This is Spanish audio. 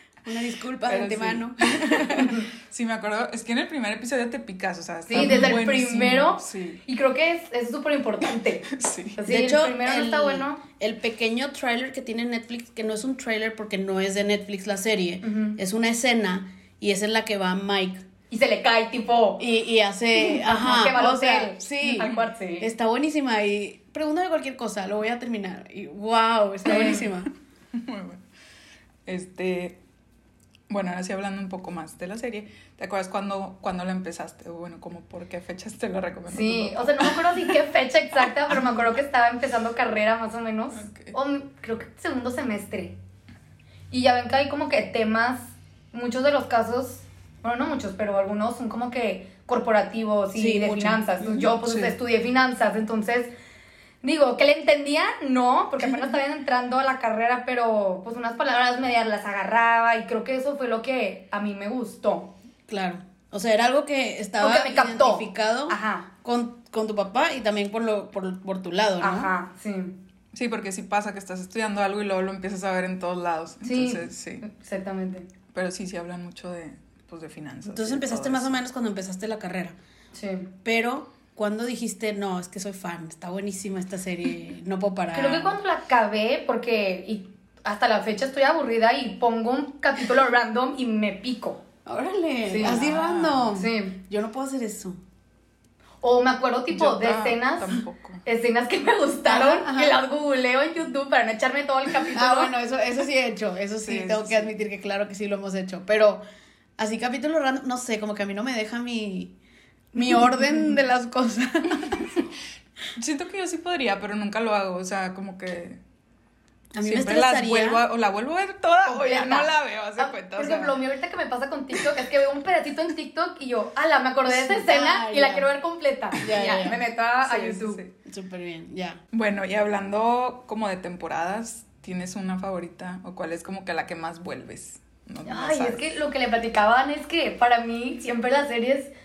Una disculpa de Pero antemano. sí. Sí, me acuerdo. Es que en el primer episodio te picas, o sea, Sí, está desde el buenísimo. primero. Sí, Y creo que es es súper importante. sí. Así, el primero no está bueno. el pequeño trailer que tiene Netflix, que no es un trailer porque no es de Netflix la serie, es una escena y es en la que va Mike Y se le cae, tipo. y, y hace, Ajá, que va al ajá, o sea, hotel, sí, al cuarto, sí. está buenísima y pregúntame cualquier cosa, lo voy a terminar y wow, está Sí. buenísima. Muy bueno. Este. Bueno, ahora sí hablando un poco más de la serie. ¿Te acuerdas cuando, cuando la empezaste? O bueno, como por qué fechas te la recomendó? Sí, tu o papá? sea, no me acuerdo ni qué fecha exacta, pero me acuerdo que estaba empezando carrera más o menos. Ok. O m- creo que segundo semestre. Y ya ven que hay como que temas, muchos de los casos, bueno, no muchos, pero algunos son como que corporativos y Sí, de mucho. finanzas. Entonces, yo pues Sí. estudié finanzas, entonces digo, que le entendía, no, porque apenas estaban entrando a la carrera, pero pues unas palabras medias las agarraba y creo que eso fue lo que a mí me gustó. Claro. O sea, era algo que estaba Como que me captó. identificado Ajá. Con, con tu papá y también por, lo, por, por tu lado, ¿no? Ajá, sí. Sí, porque si pasa que estás estudiando algo y luego lo empiezas a ver en todos lados. Sí. Entonces, sí. Exactamente. Pero sí, sí hablan mucho de, pues, de finanzas. y Entonces de empezaste todo más eso. o menos cuando empezaste la carrera. Sí. Pero cuando dijiste, no, es que soy fan, está buenísima esta serie, no puedo parar. Ah. Creo que cuando la acabé, porque y hasta la fecha estoy aburrida y pongo un capítulo random y me pico. Órale, Sí. así Ah, random. Sí. Yo no puedo hacer eso. O me acuerdo tipo Yo de ta- escenas, Tampoco. escenas que me gustaron, Ajá, ajá. que las googleo en YouTube para no echarme todo el capítulo. Ah, bueno, eso, eso sí he hecho, eso sí, Sí, tengo eso que sí. admitir que claro que sí lo hemos hecho, pero así capítulo random, no sé, como que a mí no me deja mi, mi orden de las cosas. Siento que yo sí podría, pero nunca lo hago. O sea, como que. A mí me siempre las estresaría. vuelvo a- o la vuelvo a ver toda o ya Completa. no la veo, hace Ah, cuenta. Por o sea, ejemplo, a mí ahorita que me pasa con TikTok es que veo un pedacito en TikTok y yo, ala, me acordé de esa Sí, escena ya, y la ya. quiero ver completa. Y Ya, Ya, ya, ya. me meto a, a sí, sí, YouTube. sí. Súper bien, ya. Bueno, y hablando como de temporadas, ¿tienes una favorita o cuál es como que la que más vuelves? No, no Ay, sabes. es que lo que le platicaban es que para mí siempre las series